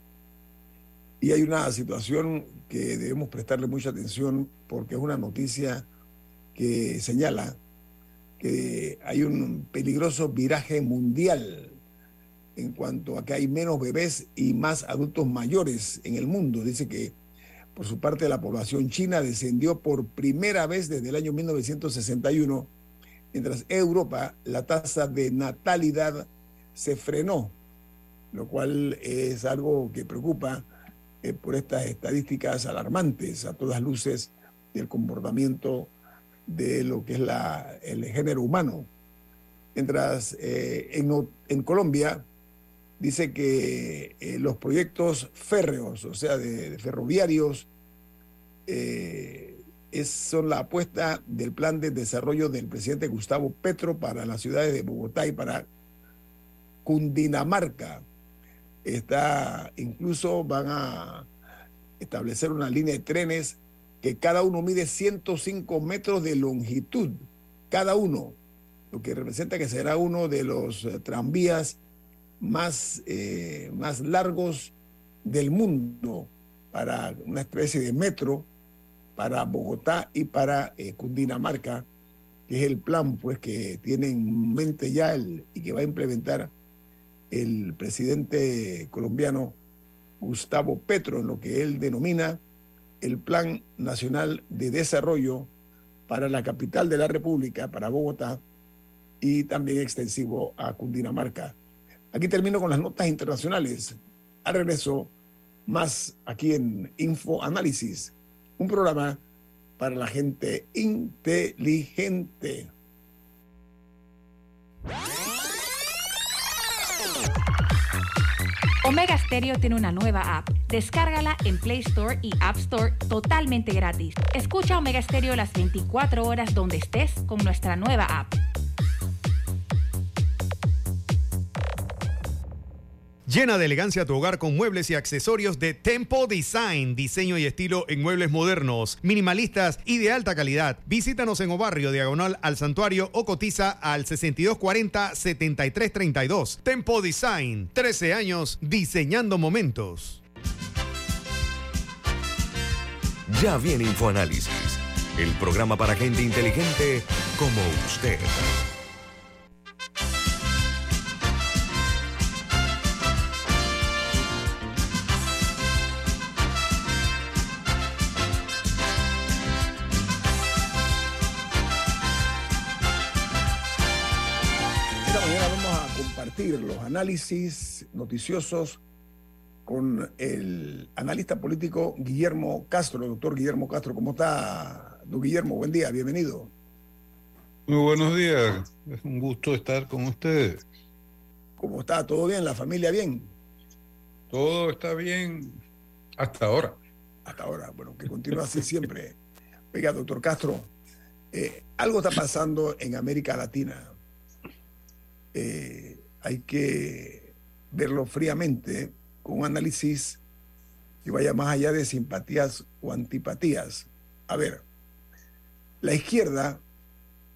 Y hay una situación que debemos prestarle mucha atención porque es una noticia que señala que hay un peligroso viraje mundial en cuanto a que hay menos bebés y más adultos mayores en el mundo. Dice que por su parte la población china descendió por primera vez desde el año 1961, mientras en Europa la tasa de natalidad se frenó, lo cual es algo que preocupa eh, por estas estadísticas alarmantes a todas luces del comportamiento de lo que es la, el género humano. Mientras eh, en, en, Colombia dice que eh, los proyectos férreos, o sea, de, ferroviarios, es, son la apuesta del plan de desarrollo del presidente Gustavo Petro para las ciudades de Bogotá y para Cundinamarca. Está, incluso van a establecer una línea de trenes que cada uno mide 105 metros de longitud, cada uno, lo que representa que será uno de los eh, tranvías más, eh, más largos del mundo para una especie de metro para Bogotá y para eh, Cundinamarca, que es el plan pues que tiene en mente ya el, y que va a implementar el presidente colombiano Gustavo Petro en lo que él denomina el Plan Nacional de Desarrollo para la capital de la República, para Bogotá, y también extensivo a Cundinamarca. Aquí termino con las notas internacionales. Al regreso, más aquí en Info Análisis, un programa para la gente inteligente. Omega Stereo tiene una nueva app. Descárgala en Play Store y App Store totalmente gratis. Escucha Omega Stereo las 24 horas donde estés con nuestra nueva app. Llena de elegancia tu hogar con muebles y accesorios de Tempo Design, diseño y estilo en muebles modernos, minimalistas y de alta calidad. Visítanos en Obarrio, diagonal al santuario o cotiza al 6240-7332. Tempo Design, 13 años diseñando momentos. Ya viene InfoAnálisis, el programa para gente inteligente como usted. Compartir los análisis noticiosos con el analista político Guillermo Castro, doctor Guillermo Castro. ¿Cómo está, don Guillermo? Buen día, bienvenido. Muy buenos días, es un gusto estar con ustedes. ¿Cómo está? ¿Todo bien? ¿La familia bien? Todo está bien hasta ahora. Hasta ahora, bueno, que continúe así siempre. Oiga, doctor Castro, eh, algo está pasando en América Latina. Eh, hay que verlo fríamente con un análisis que vaya más allá de simpatías o antipatías. A ver, la izquierda,